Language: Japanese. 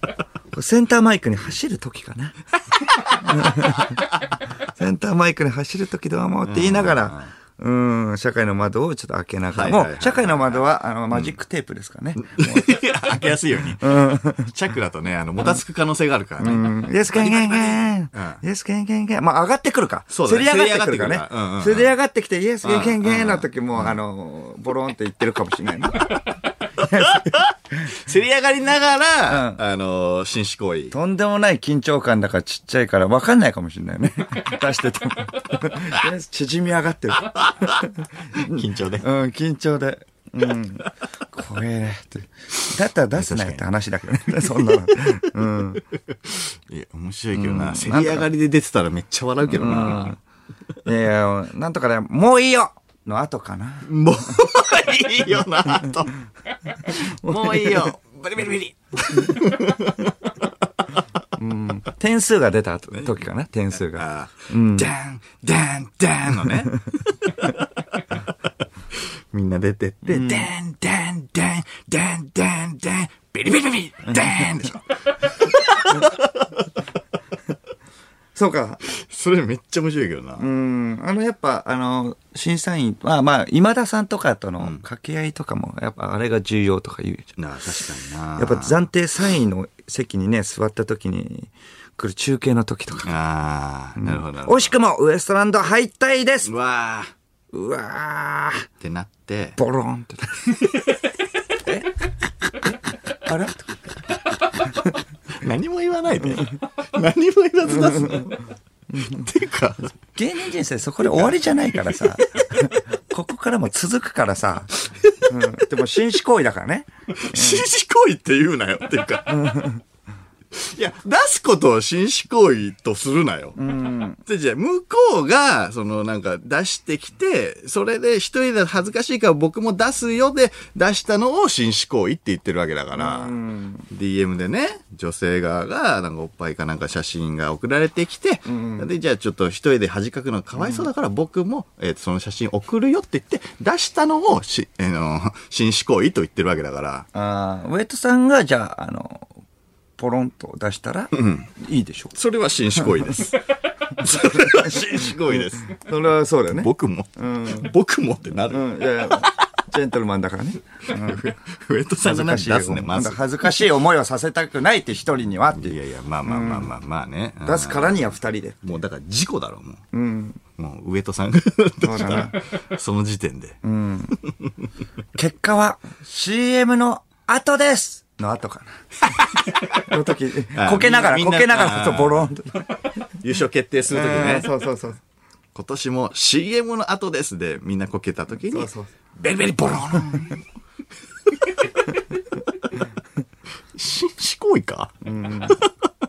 れセンターマイクに走る時か な。センターマイクに走る時どうもって言いながら、うん、社会の窓をちょっと開けながはら、いはいはいもう社会の窓はあのマジックテープですかね。開けやすいように。チャックだとね、あの、もたつく可能性があるからね。イエスケンケンケンイエスケンケンケンまあ上がってくるか。そうだねせり上がってくるせかり上がってくるからうんうんうね。んせり上がってきて、イエスケンケンケンの時も、あの、ボロンって言ってるかもしれないな。せり上がりながらう、んあのー、紳士行為。とんでもない緊張感だからちっちゃいから分かんないかもしれないね。出し てても。縮み上がってる。緊張で。うん、緊張で。うん。怖えねって。だったら出すなよって話だけどね。そんなの。うん。いや、面白いけどうな。んせり上がりで出てたらめっちゃ笑うけどな。いやいや、なんとかね、もういいよの後かな。もういいよな、と。もういいよ。ブリブリブリ。天点数が出た時かな、点数が。あーダン、ダン、ダンのね。みんな出てって、ダン、ダン、ダン、ダン、ダン、ダン、ビリビリビリ、ダンでしょ。そうか。それめっちゃ面白いけどなう。ん。あの、やっぱ、あの、審査員、まあまあ、今田さんとかとの掛け合いとかも、やっぱあれが重要とか言うじゃん。なあ、確かにな。やっぱ暫定3位の席にね、座った時に、来る中継の時とか。ああ、なるほどなるほど。惜しくもウエストランド敗退ですうわーっうわー、てなって、ボロンって。え あれ何も言わないで。何も言わず出すの。てか、芸人人生そこで終わりじゃないからさ。ここからも続くからさ。うん、でも紳士行為だからね。紳士行為って言うなよっていうか。いや、出すことを紳士行為とするなよ。でじゃあ向こうが、そのなんか出してきて、それで一人で恥ずかしいから僕も出すよで出したのを紳士行為って言ってるわけだから、DM でね、女性側がなんかおっぱいかなんか写真が送られてきて、で、じゃあちょっと一人で恥かくのかわいそうだから僕も、えーその写真送るよって言って出したのをし、えーの紳士行為と言ってるわけだから。あーウエットさんが、じゃあ、あの、ポロンと出したら、いいでしょう。それは紳士行為 です。それは紳士行為です。それはそうだよね僕も、僕もってなる。うん、いやいや、ジェントルマンだからね。ウエットさんじゃ恥ずなかくしいて出すね、まず。恥ずかしい思いはさせたくないって一人にはっていいう。やいや、まあまあまあまあまあね。出すからには二人で。もうだから事故だろ、もう。うん。もう、ウエットさんが出うしだたなら、その時点で。結果は CM の後ですの後か な。の時、あこけながら、みんこなけながらあとーボロンと。優勝決定するときうんね。そうそうそう。今年も CM の後ですで、みんなこけたときそにうそう、ベリベリボロン紳士行為か